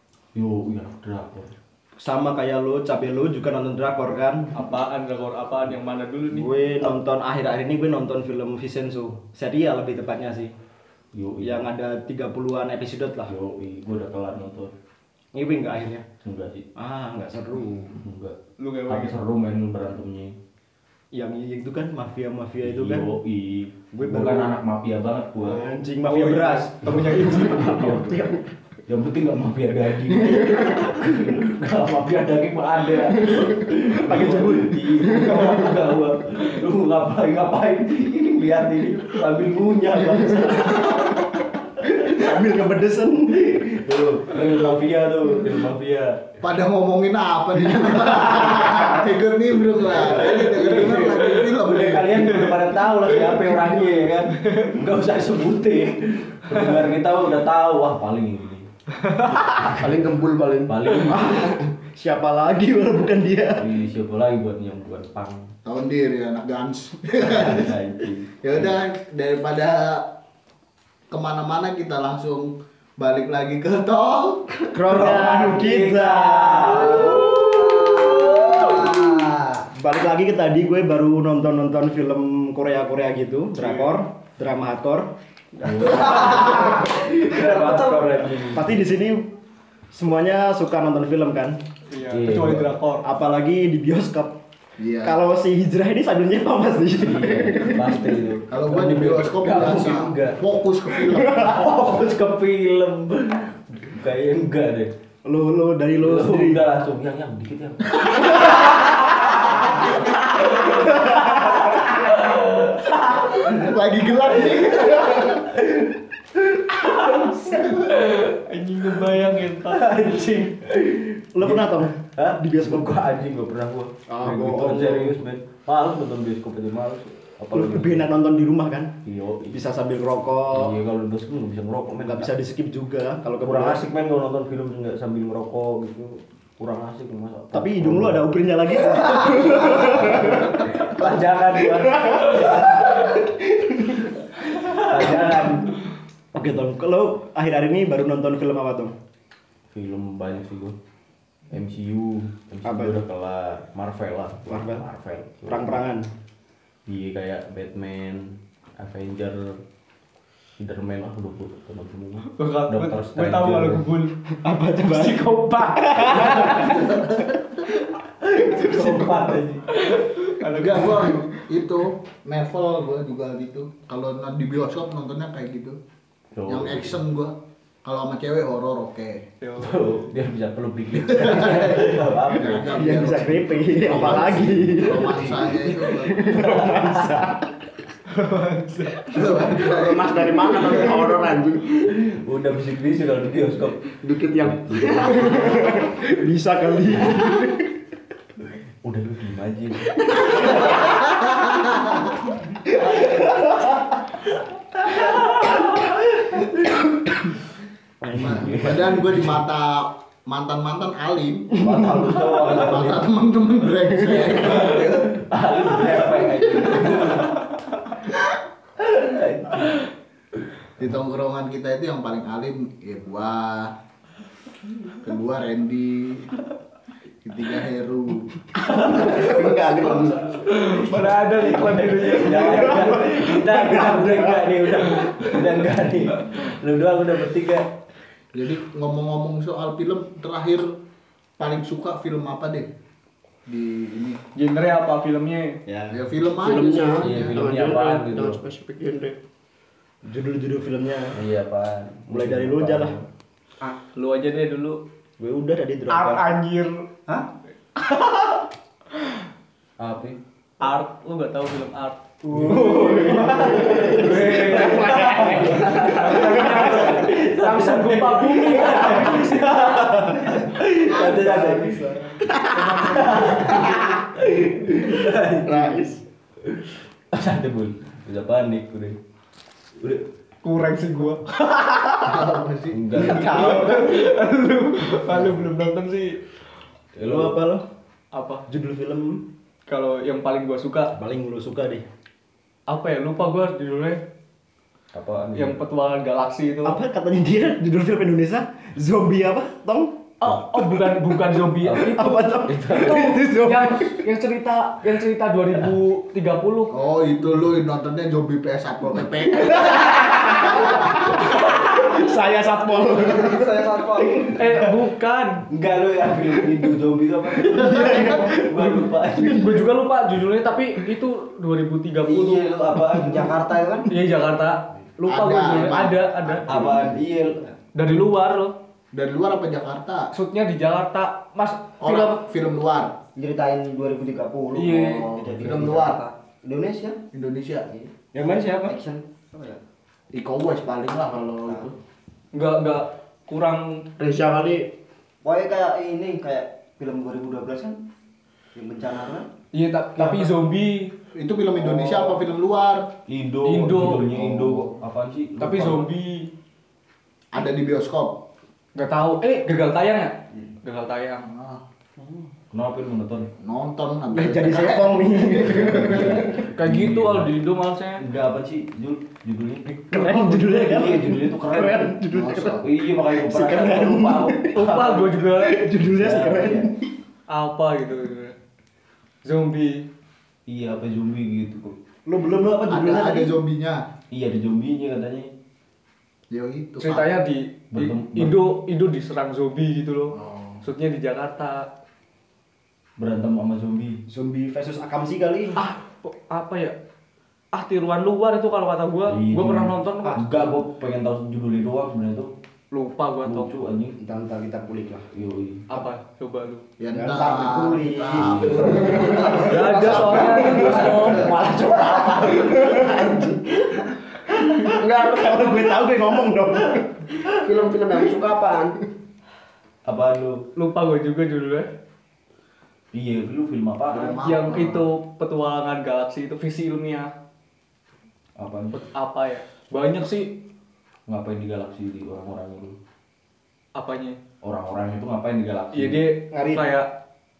Yo, iya, drakor. Sama kayak lo, capek lo juga nonton drakor kan? Apaan rekor apaan yang mana dulu nih? Gue nonton akhir-akhir ini gue nonton film Vincenzo. Serial lebih tepatnya sih. Yo, iya. Yang ada 30-an episode lah. Yo, iya, gua udah kelar nonton. Ngiwing nggak akhirnya? Enggak sih. Ah, nggak seru. Enggak. Lu kayak Tapi seru main berantemnya. Yang itu kan mafia-mafia itu kan. Yo, iya. Gue Gua kan baru- anak mafia banget gua. Oh, iya. Anjing mafia beras. Temennya Inji. Yang penting nggak mafia daging. Kalau mafia daging mah ada. Pakai jabul. Iya, enggak gua. Lu ngapain ngapain? Ini lihat ini sambil ngunyah bangsa. Sambil kepedesan. Tuh, film mafia tuh, film mafia. Pada ngomongin apa nih? Ikut nimbrung lah. Ini denger-denger lagi film Udah nih. kalian udah pada tahu lah siapa orangnya ya kan. Enggak usah sebutin. Pendengar kita udah tahu wah paling ini. Paling gembul paling. Paling Siapa lagi kalau bukan dia? Ini siapa lagi buat yang bukan pang. Tahun diri anak Gans. Anjing. ya udah daripada kemana-mana kita langsung balik lagi ke tol. anu Kerongan kita. Balik lagi ke tadi gue baru nonton-nonton film Korea-Korea gitu, drakor, drama hardcore. Drakor lagi. Pasti di sini semuanya suka nonton film kan? Iya, Iya. kecuali drakor. Apalagi di bioskop. Iya. Kalau si hijrah ini sambil apa mas di Iya. Pasti itu. Kalau gua di bioskop Nggak biasa mungkin enggak. fokus ke film. Fokus ke film. Kayaknya enggak deh. Lu lu dari lu Lu sendiri. udah langsung yang yang dikit yang. lagi gelap nih. Anjing kebayang entar. Anjing. Lu pernah tau? Hah? Di bioskop gua anjing gak pernah gua. Ah, Main bohong. gitu, serius, men. Males nonton bioskop aja males. Lu Apalagi lebih enak nonton di rumah kan? Iya. Bisa sambil ngerokok, Iya, kalau di bioskop nggak bisa ngerokok, men. nggak bisa di skip juga kalau Iya. kurang kebetulan. asik men kalau nonton film nggak sambil ngerokok gitu. Kurang asik masa. Tapi hidung lu ada upirnya lagi. Pajangan gua. Pajangan. Oke Tom, kalau akhir-akhir ini baru nonton film apa Tom? Film banyak sih gua. MCU, MCU Apa itu? udah kelar, Marvel lah, Marvel? Marvel, Perang-perangan. Iya kayak Batman, Avenger, Spiderman lah udah gua tonton semua. Dr. Gue Strange. tahu kalau gebul. Apa coba? Psikopat. Psikopat aja. Kalau Enggak gua itu Marvel gua juga gitu. Kalau non- di bioskop nontonnya kayak gitu. Tuh. Yang action gua kalau sama cewek horor oke. Iya. Yo. Tuh, dia bisa peluk dikit. Gak apa-apa. Iya, Yang bisa creepy, apalagi. Romansa aja itu. Romansa. Mas dari mana kalau horor anjing? Udah bisik-bisik kalau di bioskop. Dikit yang Bisa kali. Udah lu diem aja. Badan gua di mata mantan-mantan alim. Mata lu doang. Mata temen-temen brengsek. Ah, lu berepek aja. Di tongkrongan kita itu yang paling alim ya gua. Kedua Randy. Ketiga Heru. enggak ada lagi. Mana ada iklan ya? dirinya. Jangan, jangan. Kita kita udah enggak nih, udah udah enggak nih. Lu doang udah bertiga. Jadi ngomong-ngomong soal film terakhir paling suka film apa deh? Di ini. Genre apa filmnya? Ya film aja Filmnya, semuanya. Iya, film. jangan- filmnya apaan gitu. Jangan spesifik genre. Judul-judul filmnya. Iya, Pak. Mulai dari lu aja lah. Ah, lu aja deh dulu. Gue udah tadi Art drakor. anjir. Hah? Apa? Art, lu nggak tahu film art. Langsung gempa bumi. Ada ada. Rais. Ada bun. Udah panik udah. Udah. Kurang sih gua. Apa sih? Enggak. Kalau belum nonton sih Eh, Lu apa lo? apa? Judul film Kalau yang paling gua suka paling lu suka deh. apa ya? Lupa gua judulnya. Apaan? yang petualangan galaksi itu apa katanya dia judul film Indonesia zombie apa tong Oh, oh bukan bukan zombie itu apa tong itu zombie yang yang cerita yang cerita 2030 Oh itu lu nontonnya Joby PS Satpol PP. saya satpol Saya satpol. eh bukan Enggak lu ya Hindu zombie itu apa? Gua lupa. gue juga lupa judulnya tapi itu 2030 Iya lu apaan? Jakarta itu kan? iya Jakarta Ada, lupa gue judulnya apa? ada ada Apaan? Iya. lu. dari luar loh Dari luar apa Jakarta? maksudnya di Jakarta mas Oh, film film luar Ceritain 2030. Iya. Oh, jadi di Film luar. Jakarta. Indonesia. Indonesia. yang main siapa Action. Apa ya? Iko Uwais paling lah kalau itu. nggak nggak kurang Reza kali Pokoknya kayak ini kayak film 2012 kan? Yang bencana kan? iya ta- tapi zombie Itu film Indonesia apa film luar? Indo, Indo. judulnya Indo, apaan sih? Lupa. tapi zombie Ada di bioskop. nggak tahu eh gagal tayang ya gagal tayang Ah, Kenapa lu nonton? nonton Nah, habis jadi itu. sepong nih kayak gitu kalau di Indo malah saya Enggak apa sih judul judulnya? keren judulnya kan Iya, judulnya tuh keren. keren judulnya Masa? keren Iya makanya gue Si keren. lupa. lupa gue juga judulnya sih keren Iya. apa gitu zombie Iya apa zombie gitu kok. lu belum lu apa Ada judulnya ada tadi zombinya. Iya ada zombinya katanya. Ya itu. Pak. ceritanya di, di Bertem- Indo Indo diserang zombie gitu loh Oh. maksudnya di Jakarta Berantem sama zombie. zombie versus akamsi kali ah po- apa ya ah tiruan luar itu kalau kata gue Iya. gue pernah nonton kok. Ah, Enggak, gue pengen tahu judulnya doang sebenarnya tuh. lupa gue tau Lucu anjing. entar entar kita kulik lah Yoi. apa coba lu Ya Ah, Ya, entar. ntar dikulik. Entar. Gak ada soalnya itu bioskop. malah coba apa enggak kalau gue tahu gue ngomong dong film-film yang suka apaan? Apaan lu? Lupa gue juga judulnya. Iya, lu film apaan? Film. Maaf, yang maaf. itu petualangan galaksi itu visi ilmiah Apaan? Pet- apa ya? Banyak sih Ngapain di galaksi di orang-orang itu? apanya. Orang-orang itu ngapain di galaksi? Iya dia Ngari. kayak